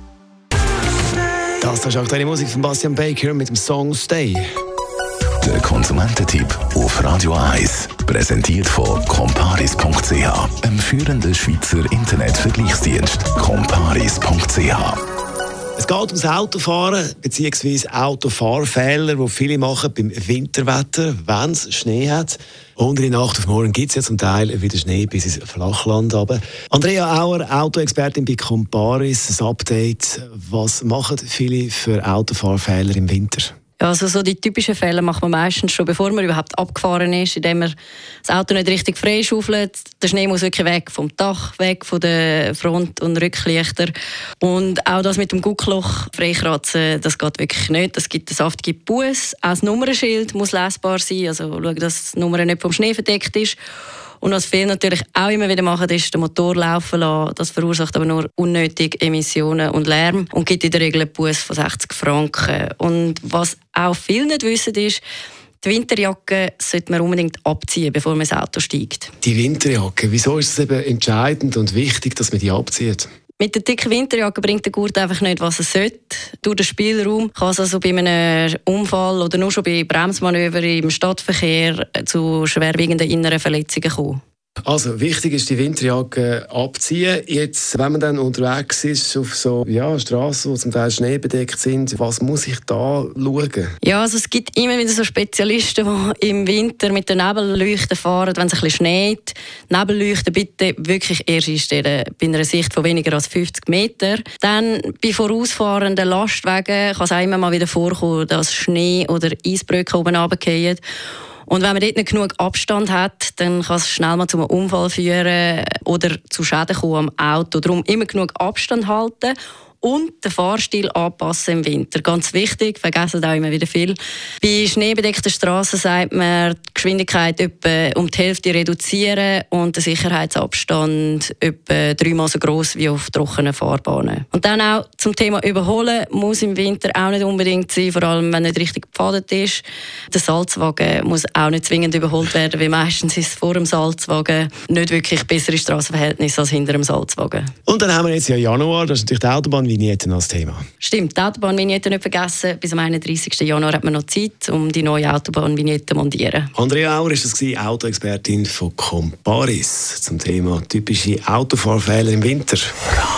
Das ist auch deine Musik von Bastian Baker mit dem Song Stay. Der Konsumententipp auf Radio 1. Präsentiert von comparis.ch, einem führenden Schweizer Internetvergleichsdienst. comparis.ch geht ums Autofahren bzw. Autofahrfehler, die viele machen beim Winterwetter, wenn es Schnee hat. In der Nacht auf morgen gibt es ja zum Teil wieder Schnee bis ins Flachland. Aber. Andrea Auer, Autoexpertin bei Comparis, ein Update. Was machen viele für Autofahrfehler im Winter? Also so die typischen Fälle macht man meistens schon, bevor man überhaupt abgefahren ist, indem man das Auto nicht richtig freischaufelt. Der Schnee muss wirklich weg vom Dach, weg von den Front- und Rücklichter. Und auch das mit dem Guckloch freikratzen, das geht wirklich nicht. Das gibt einen saftigen Bus. Auch das Nummernschild muss lesbar sein, also schauen, dass die Nummer nicht vom Schnee verdeckt ist. Und was viele natürlich auch immer wieder machen, ist den Motor laufen lassen. Das verursacht aber nur unnötige Emissionen und Lärm und gibt in der Regel einen Bus von 60 Franken. Und was auch viele nicht wissen, ist, die Winterjacke sollte man unbedingt abziehen, bevor man ins Auto steigt. Die Winterjacke, wieso ist es eben entscheidend und wichtig, dass man die abzieht? Mit der dicken Winterjacke bringt der Gurt einfach nicht, was er sollte. Durch den Spielraum kann es also bei einem Unfall oder nur schon bei Bremsmanövern im Stadtverkehr zu schwerwiegenden inneren Verletzungen kommen. Also wichtig ist die Winterjacke abziehen. Jetzt, wenn man dann unterwegs ist auf so ja, Straßen, die zum Teil schneebedeckt sind, was muss ich da schauen? Ja, also es gibt immer wieder so Spezialisten, die im Winter mit den Nebelleuchten fahren, wenn es ein bisschen schneit. Nebelleuchten bitte wirklich erst einstellen, bei einer Sicht von weniger als 50 Meter. Dann bei vorausfahrenden Lastwagen kann es auch immer mal wieder vorkommen, dass Schnee oder Eisbrücken oben runterfallen. Und wenn man dort nicht genug Abstand hat, dann kann es schnell mal zu einem Unfall führen oder zu Schäden kommen am Auto. Darum immer genug Abstand halten und den Fahrstil anpassen im Winter. Ganz wichtig, vergessen auch immer wieder viel. Bei schneebedeckten Straßen sagt man, Geschwindigkeit etwa um die Hälfte reduzieren und den Sicherheitsabstand etwa dreimal so groß wie auf trockenen Fahrbahnen. Und dann auch zum Thema Überholen muss im Winter auch nicht unbedingt sein, vor allem wenn nicht richtig gepfadet ist. Der Salzwagen muss auch nicht zwingend überholt werden, weil meistens ist es vor dem Salzwagen nicht wirklich bessere Straßenverhältnisse als hinter dem Salzwagen. Und dann haben wir jetzt ja Januar, das ist natürlich die Autobahn Autobahnvignetten als Thema. Stimmt, die Autobahnvignetten nicht vergessen. Bis am 31. Januar hat man noch Zeit, um die neue Autobahnvignette zu montieren. Andrea Auer ist das Autoexpertin von Comparis zum Thema typische Autofahrfehler im Winter.